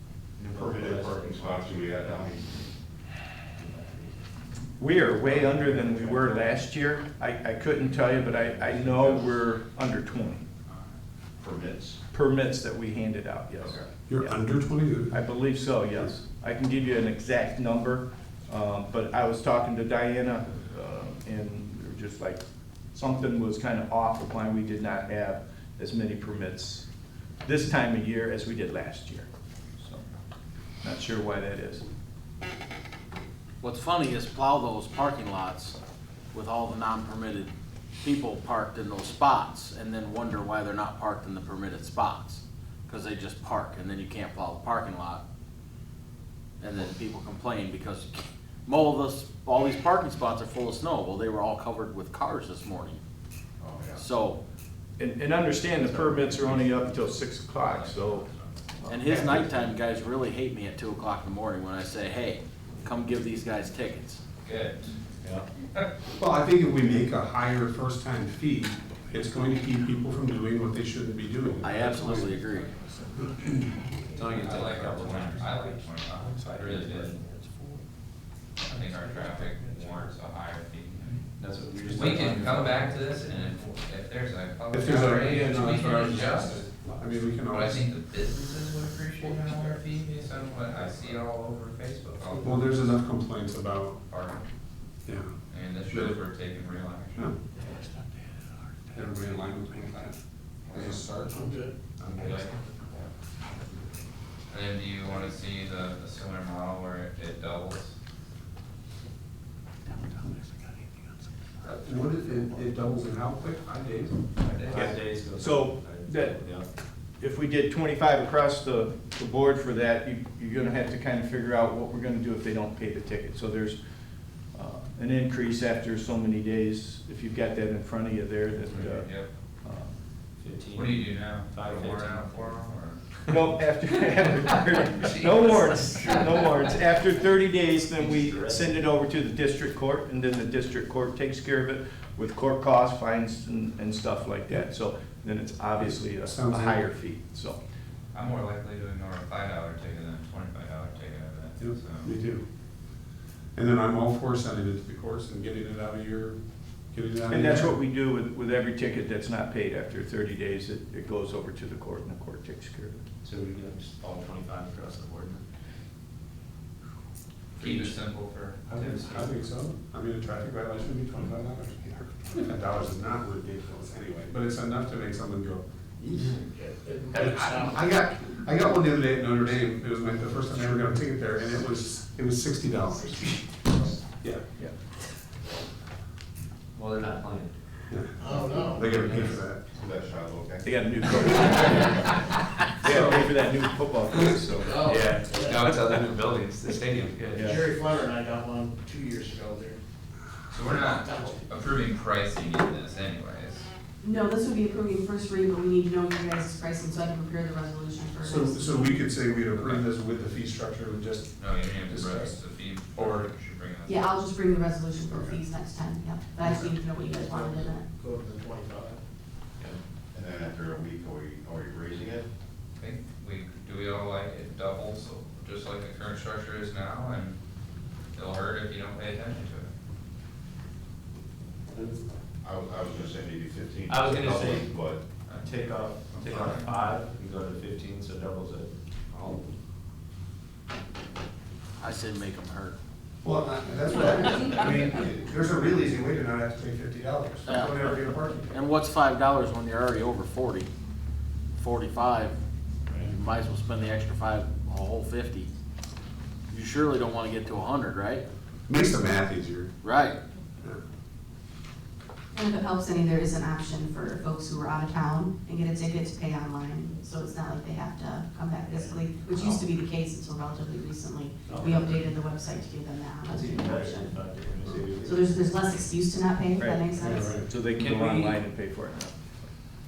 cost are we at now? We are way under than we were last year. I, I couldn't tell you, but I, I know we're under twenty Permits? permits that we handed out, yes. Okay. You're Yeah. under twenty? I believe so, yes. I can give you an exact number, um, but I was talking to Diana, uh, and we were just like, something was kind of off of why we did not have as many permits this time of year as we did last year. So, Not sure why that is. What's funny is plow those parking lots with all the non-permitted people parked in those spots and then wonder why they're not parked in the permitted spots. Cause they just park and then you can't plow the parking lot. And then people complain because all this, all these parking spots are full of snow. Well, they were all covered with cars this morning. Oh, yeah. So, And, and understand the permits are only up till six o'clock, so. and his nighttime guys really hate me at two o'clock in the morning when I say, hey, come give these guys tickets. Good. Yeah. Well, I think if we make a higher first-time fee, it's going to keep people from doing what they shouldn't be doing. I absolutely agree. Don't get I that like our couple plan, times. I like twenty dollars, I really did. I think our traffic warrants a higher fee. That's what we were just We talking can come about. back to this and if, if there's a public If there's a, yeah, outrage, no, we that's what I can was adjust just, it. I mean, we can But I always, think the businesses would appreciate a higher fee based on what I see all over Facebook, all well, there's enough complaints about, park. yeah, And the chauffeur taking real action. yeah. Everybody in line with me. Is it Okay. Okay. And then do you wanna see the, the similar model where it- it doubles? What is, it, it doubles in how quick? Five days? Yeah. Five days goes So, up. that- Yeah. If we did twenty-five across the, the board for that, you, you're gonna have to kind of figure out what we're gonna do if they don't pay the ticket. So there's, uh, an increase after so many days, if you've got that in front of you there, that, Yep. uh, um, Fifteen. What do you do now? Five Fifteen warrant. on four or? uh, Nope, after, after, no warrants, no warrants. After thirty days, then we send it over to the district court, and then the district court takes care of it with court costs, fines, and, and stuff like that. So then it's obviously a a Sounds like- higher fee, so. I'm more likely to ignore a five dollar ticket than a twenty-five dollar ticket I Yep, bet, we so. do. And then I'm all for sending it to the courts and getting it out of your, getting it out of your. And that's what we do with, with every ticket that's not paid after thirty days, it, it goes over to the court, and the court takes care of it. So we get just all twenty-five across the board then? Keep it simple for I think, I think so. I mean, a traffic violation would be twenty-five dollars. Twenty-five dollars is not ridiculous anyway, but it's enough to make someone go, "Eesh." I I got, I got one the other day at Notre Dame. It was like the first time I ever got a ticket there and it was, it was sixty dollars. Yeah. Yeah. Well, they're not playing. Oh, no. They gotta pay for that. That shot, okay. They got a new coach. They gotta pay for that new football coach, so. Yeah. No, it's other new buildings, the stadium, Yeah. yeah. Jerry Flower and I got one two years ago there. So we're not approving pricing in this anyways. No, this would be approving first read, but we need to know your guys' pricing, so I can prepare the resolution first. So, so we could say we'd approve this with the fee structure and just, No, you didn't have to bring us Discuss. the fee. Or- You should bring us. Yeah, I'll just bring the resolution for Okay. fees next time, yeah, but I just need to know what you guys wanted in it. Go up to twenty-five. And then after a week, are we, are we raising it? I think we, do we all like it doubles, so just like the current structure is now, and it'll hurt if you don't pay attention to it. I was, I was gonna say maybe fifteen. I was gonna say- But Take off, take off five, you go to fifteen, so doubles it. All. I said make them hurt. well, that's what I, I mean, there's a real easy way to not have to pay fifty dollars. Yeah. Whatever you're parking. And what's five dollars when you're already over forty? Forty-five, you might as well spend the extra five, a whole fifty. You surely don't wanna get to a hundred, right? Makes the math easier. Right. And if it helps any, there is an option for folks who are out of town and get a ticket to pay online, so it's not like they have to come back physically, which used to be the case until relatively recently. We updated the website to give them that option. So there's, there's less excuse to not pay, if that Right. makes sense. So they can Can go we- online and pay for it now.